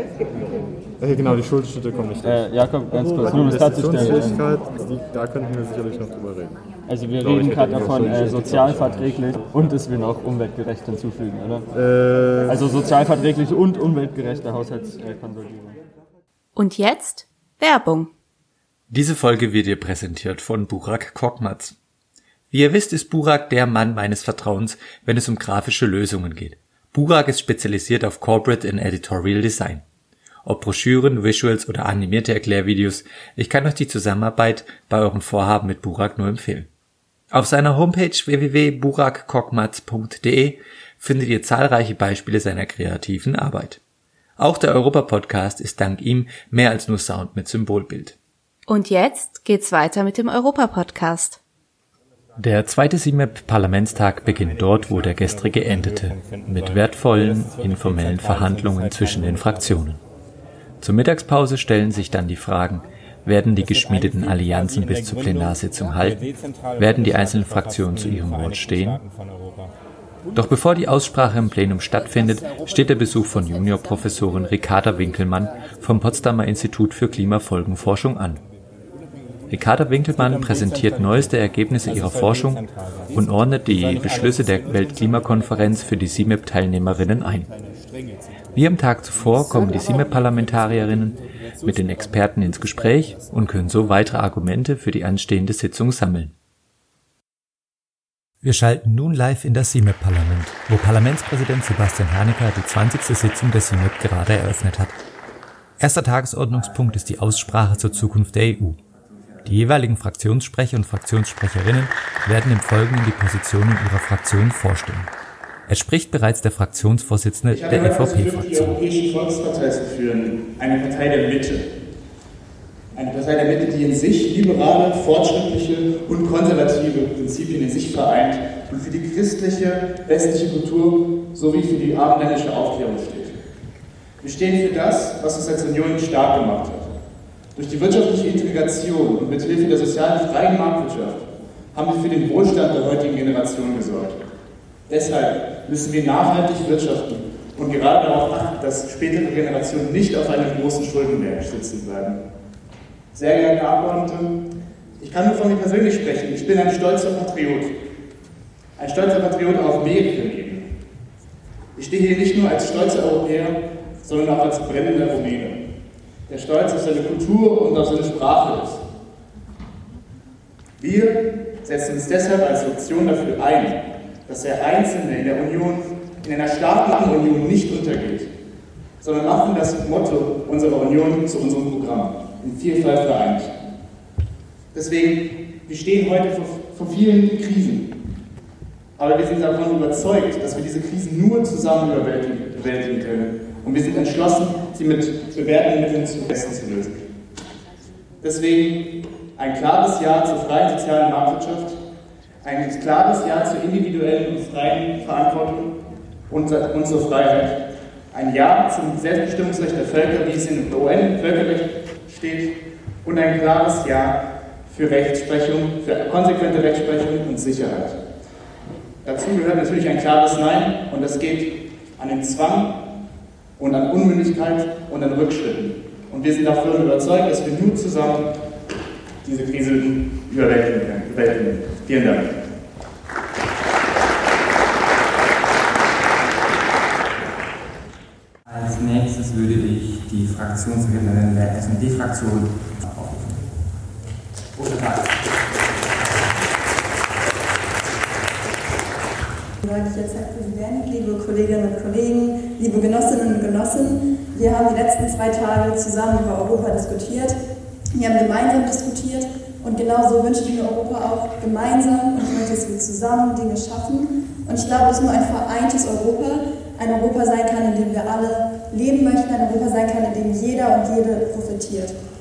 Äh, genau, die Schuldschritte kommen nicht. Äh, Jakob, ganz kurz, nur um es darzustellen. Da könnten wir sicherlich noch drüber reden. Also wir reden gerade auch davon äh, sozialverträglich und es will noch umweltgerecht hinzufügen, oder? Äh, Also sozialverträglich und umweltgerechte Haushaltskonsolidierung. Und jetzt Werbung. Diese Folge wird dir präsentiert von Burak Korkmaz. Wie ihr wisst, ist Burak der Mann meines Vertrauens, wenn es um grafische Lösungen geht. Burak ist spezialisiert auf Corporate and Editorial Design. Ob Broschüren, Visuals oder animierte Erklärvideos, ich kann euch die Zusammenarbeit bei euren Vorhaben mit Burak nur empfehlen. Auf seiner Homepage www.burakkokmaz.de findet ihr zahlreiche Beispiele seiner kreativen Arbeit. Auch der Europa-Podcast ist dank ihm mehr als nur Sound mit Symbolbild. Und jetzt geht's weiter mit dem Europa-Podcast. Der zweite CIMAP-Parlamentstag beginnt dort, wo der gestrige endete, mit wertvollen, informellen Verhandlungen zwischen den Fraktionen. Zur Mittagspause stellen sich dann die Fragen, werden die geschmiedeten Allianzen bis zur Plenarsitzung halten? Werden die einzelnen Fraktionen zu ihrem Wort stehen? Doch bevor die Aussprache im Plenum stattfindet, steht der Besuch von Juniorprofessorin Ricarda Winkelmann vom Potsdamer Institut für Klimafolgenforschung an. Ricarda Winkelmann präsentiert neueste Ergebnisse ihrer Forschung und ordnet die Beschlüsse der Weltklimakonferenz für die CIMEP-Teilnehmerinnen ein. Wie am Tag zuvor kommen die CIMEP-Parlamentarierinnen mit den Experten ins Gespräch und können so weitere Argumente für die anstehende Sitzung sammeln. Wir schalten nun live in das CIMEP-Parlament, wo Parlamentspräsident Sebastian Hanecker die 20. Sitzung der CIMEP gerade eröffnet hat. Erster Tagesordnungspunkt ist die Aussprache zur Zukunft der EU. Die jeweiligen Fraktionssprecher und Fraktionssprecherinnen werden im Folgenden die Positionen ihrer Fraktion vorstellen. Es spricht bereits der Fraktionsvorsitzende Ich der versucht, die EVP-Fraktion. Europäische Volkspartei zu führen, eine Partei der Mitte. Eine Partei der Mitte, die in sich liberale, fortschrittliche und konservative Prinzipien in sich vereint und für die christliche, westliche Kultur sowie für die abendländische Aufklärung steht. Wir stehen für das, was uns als Union stark gemacht hat. Durch die wirtschaftliche Integration und mit Hilfe der sozialen freien Marktwirtschaft haben wir für den Wohlstand der heutigen Generation gesorgt. Deshalb müssen wir nachhaltig wirtschaften und gerade darauf achten, dass spätere Generationen nicht auf einem großen Schuldenberg sitzen bleiben. Sehr geehrte Abgeordnete, ich kann nur von mir persönlich sprechen. Ich bin ein stolzer Patriot. Ein stolzer Patriot auf mehreren Ebenen. Ich stehe hier nicht nur als stolzer Europäer, sondern auch als brennender Rumäne, der stolz auf seine Kultur und auf seine Sprache ist. Wir setzen uns deshalb als Option dafür ein, dass der Einzelne in der Union, in einer starken Union nicht untergeht, sondern machen das Motto unserer Union zu unserem Programm, in Vielfalt vereint. Deswegen, wir stehen heute vor, vor vielen Krisen, aber wir sind davon überzeugt, dass wir diese Krisen nur zusammen überwältigen, können. Und wir sind entschlossen, sie mit bewährten Mitteln zum Besten zu lösen. Deswegen ein klares Ja zur freien sozialen Marktwirtschaft, ein klares Ja zur individuellen und freien Verantwortung und, und zur Freiheit, ein Ja zum Selbstbestimmungsrecht der Völker, wie es im UN-Völkerrecht steht, und ein klares Ja für Rechtsprechung, für konsequente Rechtsprechung und Sicherheit. Dazu gehört natürlich ein klares Nein und das geht an den Zwang und an Unmündigkeit und an Rückschritten. Und wir sind davon überzeugt, dass wir nur zusammen diese Krise überwältigen können. Vielen Dank. Als nächstes würde ich die Fraktionssekretärin der SD-Fraktion aufrufen. Guten Tag. Sage ich jetzt, Herr Präsident, liebe Kolleginnen und Kollegen, liebe Genossinnen und Genossen, wir haben die letzten zwei Tage zusammen über Europa diskutiert. Wir haben gemeinsam diskutiert und genauso wünsche ich mir Europa auch gemeinsam und ich möchte, dass wir zusammen Dinge schaffen. Und ich glaube, dass nur ein vereintes Europa ein Europa sein kann, in dem wir alle leben möchten, ein Europa sein kann, in dem jeder und jede profitiert.